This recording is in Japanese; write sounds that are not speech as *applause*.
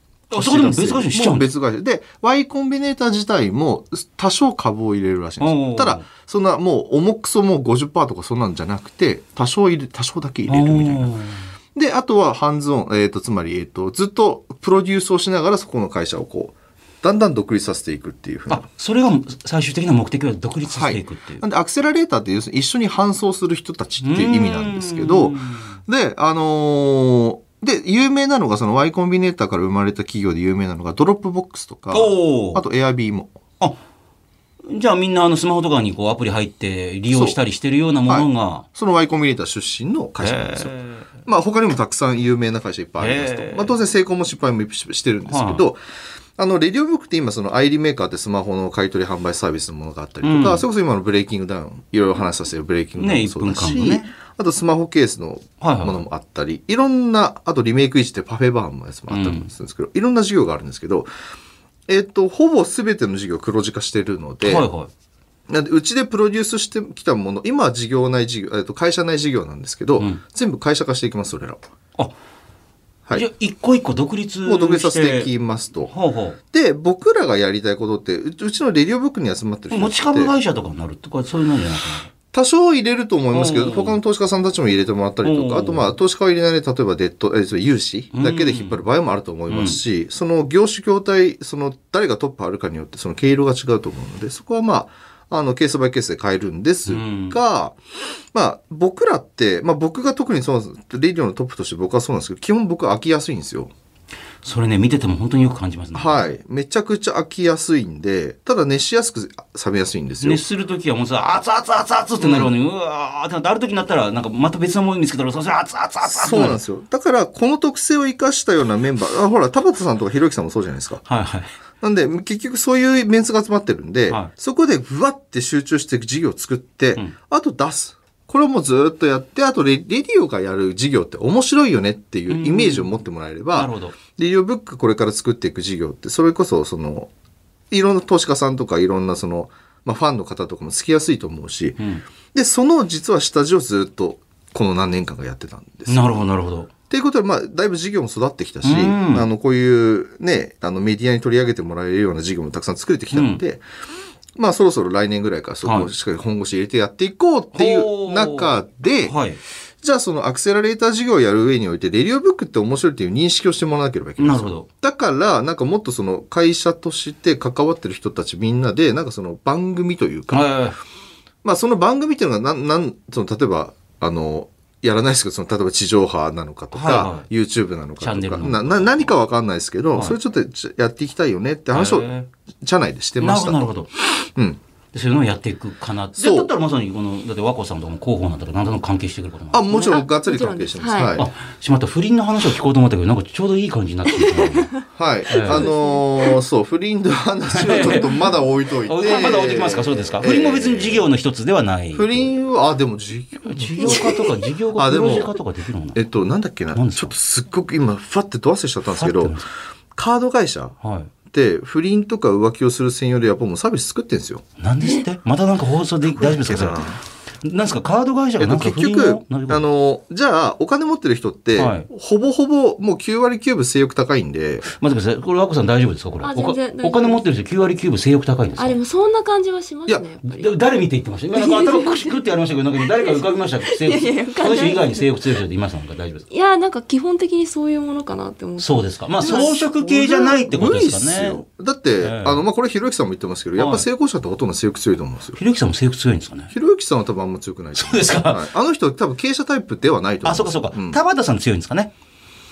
あ、そこでも別会社にしちゃうもんうだ別会社。で、Y コンビネーター自体も多少株を入れるらしいんですおうよ。ただ、そんなもう重くそもう50%とかそんなんじゃなくて、多少入れ、多少だけ入れるみたいな。おーで、あとはハンズオン、えっ、と、つまり、えっ、と、ずっとプロデュースをしながらそこの会社をこう、だんだん独立させていくっていうふうなあ、それが最終的な目的は独立していくっていうなん。でアクセラレーターって要するに一緒に搬送する人たちっていう意味なんですけうどーん、で、あのーで、有名なのがその Y コンビネーターから生まれた企業で有名なのがドロップボックスとか、あおーと Airb も。あ、じゃあみんなあのスマホとかにこうアプリ入って利用したりしてるようなものが。その Y コンビネーター出身の会社なんですよ。へまあ他にもたくさん有名な会社いっぱいありますへーと。まあ当然成功も失敗もししてるんですけど、あの、レディオブックって今そのアイリメーカーってスマホの買い取り販売サービスのものがあったりとか、うんそれこそ今のブレイキングダウン、いろいろ話させてるブレイキングダウンもそうだし、ね一分間のねあとスマホケースのはいはいものもあったり、いろんな、あとリメイクイチってパフェバーンのやつもあったりもするんですけど、いろんな事業があるんですけど、えっと、ほぼ全ての事業を黒字化してるので、はいはなんで、うちでプロデュースしてきたもの、今は事業内事業、えっと、会社内事業なんですけど、ん全部会社化していきます、それらを。あ。はいじゃいあ。一個一個独立して。もう独立させていきますと。ほうほう。で、僕らがやりたいことって、ううちのレディオブックに集まってる人持たちちっ株て、会社とかになるとか、そういうのじゃなくて。多少入れると思いますけうんど、他の投資家さんたちも入れてもらったりうとんか、あとまあ、投資家を入れないで、例えばデッド、えー、そう融資だけで引っ張る場合もあると思いますし、その業種業態、その誰がトップあるかによって、その毛色が違うと思うので、そこはまあ、あの、ケースバイケースで変えるんですが、まあ、僕らって、まあ僕が特にそうなんです、レディオのトップとして僕はそうなんですけど、基本僕は飽きやすいんですよ。それね、見てても本当によく感じますね。はい。めちゃくちゃ飽きやすいんで、ただ熱しやすく冷めやすいんですよ。熱するときはもうさ、熱々熱々ってなるのに、うわーってなって、あるときになったら、なんかまた別のもの見つけたら、そしたら熱々熱々って。そうなんですすよ。だから、この特性を生かしたようなメンバー、あほら、田畑さんとかひろゆきさんもそうじゃないですか。はいはい。なんで、結局そういうメンツが集まってるんで、はいそこでぶわって集中して事業を作って、んあと出す。これをもうずっとやって、あとレレディオがやる事業って面白いよねっていうイメージを持ってもらえれば、なるほど。レディオブックこれから作っていく事業って、それこそ、その、いろんな投資家さんとか、いろんなその、まあ、ファンの方とかもつきやすいと思うし、んで、その実は下地をずっと、この何年間かやってたんですよ。なるほど、なるほど。っていうことは、まあ、だいぶ事業も育ってきたし、うんあの、こういうね、あの、メディアに取り上げてもらえるような事業もたくさん作れてきたので、まあ、そろそろ来年ぐらいからそこはをいしっかり本腰入れてやっていこうっていう中で、はい。じゃあそのアクセラレーター事業をやる上において、レディオブックって面白いっていう認識をしてもらわなければいけないんですよなるほど。だから、なんかもっとその会社として関わってる人たちみんなで、なんかその番組というか、はいはいはい。まあその番組っていうのがなん、なん、その例えば、あの、やらないですけど、その、例えば地上波なのかとか、はいは YouTube なのチャかンネとルか、のなな何かわかんないですけど、はいそれちょっとちやっていきたいよねって話をへー、社内でしてまなしたると。なるほど。うん。そういうのをやっていくかなって。そうだったらまさにこの、だって和子さんとかも広報になったら何となく関係してくることもああ、る。もちろあん、がっつり関係してます。もちろんはい。ですあ、しまった。不倫の話を聞こうと思ったけど、なんかちょうどいい感じになってきたなはい。あのーそう、不倫の話はちょっとまだ置いといて。あ *laughs* まだ置いてきますか、そうですか。不倫も別に事業の一つではない。不倫は、あ、でも事業、事業化とか事業化、あプでもロジェ化とかできるのかえっと、なんだっけな、何ですかちょっとすっごく今、ふわってド忘れしちゃったんですけふどわって、カード会社な。はい。って不倫とか浮気をする専用でやっぱもうサービス作ってんですよ。なんですってまたなんか放送で大丈夫ですかそれえっと。なんですかカード会社えがっなと、んか結不倫局の、あなるほどの、じゃあ、お金持ってる人って、はいほぼほぼもう9割9分性欲高いんで、待ってください。これ、和子さん大丈夫ですかこれ。あ全然おか大丈夫ですお金持ってる人9割9分性欲高いんですあかでもそんな感じはしますいねややっぱりだ誰見て言ってました今なんか頭クシクってやりましたけど、なんか誰か浮かびましたっけ性欲いやいや浮か私んない以外に性欲強い人っていますなんか大丈夫ですかいやなんか基本的にそういうものかなって思ってそうですか。まあ、装飾系じゃないってことですか無理っすねよ。だって、えあの、まあ、これひろゆきさんも言ってますけど、やっぱ成功者ってほとんど性欲強いと思うんですよ。ひろゆきさんも性欲強いんですかねひろゆきさんは多分あんま強くないと思う。そうですかはいあの人多分経営者タイプではないと思う。あ、そうかそうかん。田畑さん強いんですかね